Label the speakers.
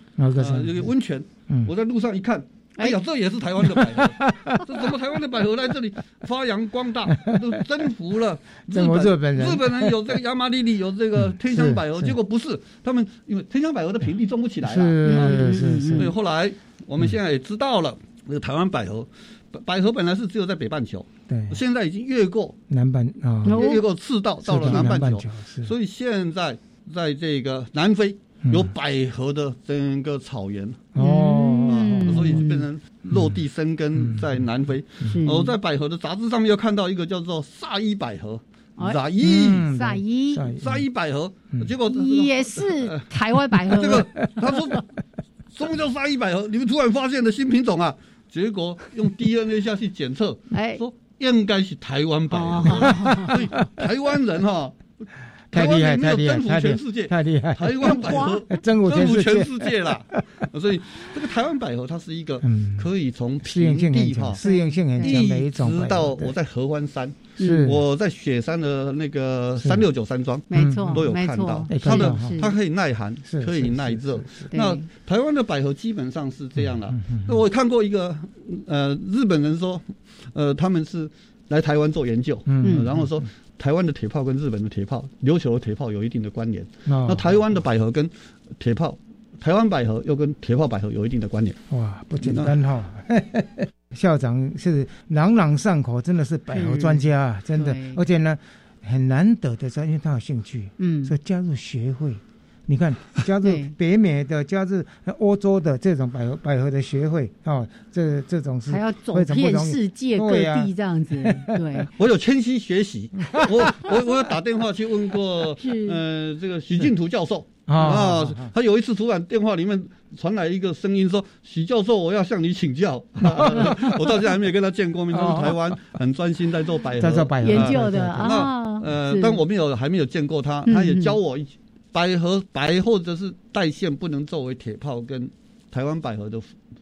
Speaker 1: 和歌山
Speaker 2: 呃有个温泉
Speaker 1: 嗯，
Speaker 2: 我在路上一看。哎呀，这也是台湾的百 合，这怎么台湾的百合来这里发扬光大，都征服了
Speaker 1: 征服
Speaker 2: 日
Speaker 1: 日本人
Speaker 2: 日本人有这个亚麻里里，有这个天香百合，
Speaker 1: 是
Speaker 2: 结果不是他们，因为天香百合的平地种不起来了，嗯
Speaker 1: 是是
Speaker 2: 所以
Speaker 1: 是，
Speaker 2: 后来我们现在也知道了，那个台湾百合，百百合本来是只有在北半球，
Speaker 1: 对，
Speaker 2: 现在已经越过
Speaker 1: 南半啊，
Speaker 2: 越越过赤道到了
Speaker 1: 赤道
Speaker 2: 南
Speaker 1: 南
Speaker 2: 半
Speaker 1: 半
Speaker 2: 球
Speaker 1: 球是，
Speaker 2: 所以现在在这个南非
Speaker 1: 嗯
Speaker 2: 有百合的整个草原。
Speaker 1: 哦，
Speaker 2: 啊，所以就变成落地生
Speaker 1: 嗯
Speaker 2: 根在南非。我在百合的杂志上面又看到一个叫做萨伊百合，
Speaker 3: 哎
Speaker 2: 萨伊
Speaker 3: 嗯萨伊萨伊
Speaker 2: 萨伊百合，
Speaker 1: 嗯
Speaker 2: 结果哎
Speaker 3: 也是台湾百合。
Speaker 2: 这个他说什么叫杀一百合？你们突然发现的新品种啊！结果用 DNA 下去检测，
Speaker 3: 哎
Speaker 2: 说应该是台湾百合，所以台湾人哈、
Speaker 1: 啊太
Speaker 2: 台湾
Speaker 1: 厉害
Speaker 2: 人没
Speaker 1: 太
Speaker 2: 有
Speaker 1: 厉害
Speaker 2: 征服全世
Speaker 1: 太厉害
Speaker 2: 界，
Speaker 1: 太厉害
Speaker 2: 台湾百合
Speaker 1: 哇征服全世界
Speaker 2: 全世界啦。所以这个台湾百合它是一个
Speaker 1: 嗯
Speaker 2: 可以从
Speaker 1: 适应
Speaker 2: 平
Speaker 1: 性很
Speaker 2: 地哈
Speaker 1: 强，，适应性很强的一
Speaker 2: 一
Speaker 1: 种百合
Speaker 2: 直到我
Speaker 1: 对
Speaker 2: 在合欢山，
Speaker 1: 是
Speaker 2: 我在雪山的那个
Speaker 1: 是
Speaker 2: 三六九山庄，
Speaker 1: 没错
Speaker 2: 都有
Speaker 1: 没
Speaker 2: 看
Speaker 1: 错
Speaker 2: 到
Speaker 1: 哎
Speaker 2: 它的
Speaker 1: 是是
Speaker 2: 它可以耐寒
Speaker 1: 是，
Speaker 2: 可
Speaker 1: 是
Speaker 2: 以
Speaker 1: 是
Speaker 2: 耐热。
Speaker 1: 对
Speaker 2: 那台湾的百合基本上是这样了。
Speaker 1: 嗯
Speaker 2: 那我看过一个呃日本人说，呃他们是来台湾做研究，
Speaker 1: 嗯
Speaker 2: 呃然后说。台湾的铁炮跟日本的铁炮、琉球的铁炮有一定的关联，
Speaker 1: 哦
Speaker 2: 那台湾的百合跟铁炮，台湾百合又跟铁炮百合有一定的关联。
Speaker 1: 哇，不简单哈、 校长是朗朗上口，真的是百合专家
Speaker 2: 嗯
Speaker 1: 啊，真的
Speaker 3: 对，
Speaker 1: 而且呢，很难得的是，因为他有兴趣，
Speaker 3: 嗯
Speaker 1: 所以加入学会。你 看，加入北美的、加入欧洲的这种百合百合的学会啊、哦，这这种是
Speaker 3: 还要走遍世界各地这样子。对、啊，
Speaker 2: 我有谦虚学习，我我我有打电话去问过，
Speaker 3: 嗯
Speaker 2: 呃，这个徐静图教授。啊、哦，他有一次突然电话里面传来一个声音说：“许教授，我要向你请教。 啊”我到现在还没有跟他见过面，就是台湾很专心 在做百合
Speaker 3: 研究的啊。
Speaker 2: 呃，但我没有还没有见过他，他也教我一百合白或者是带线不能作为铁炮跟台湾百合的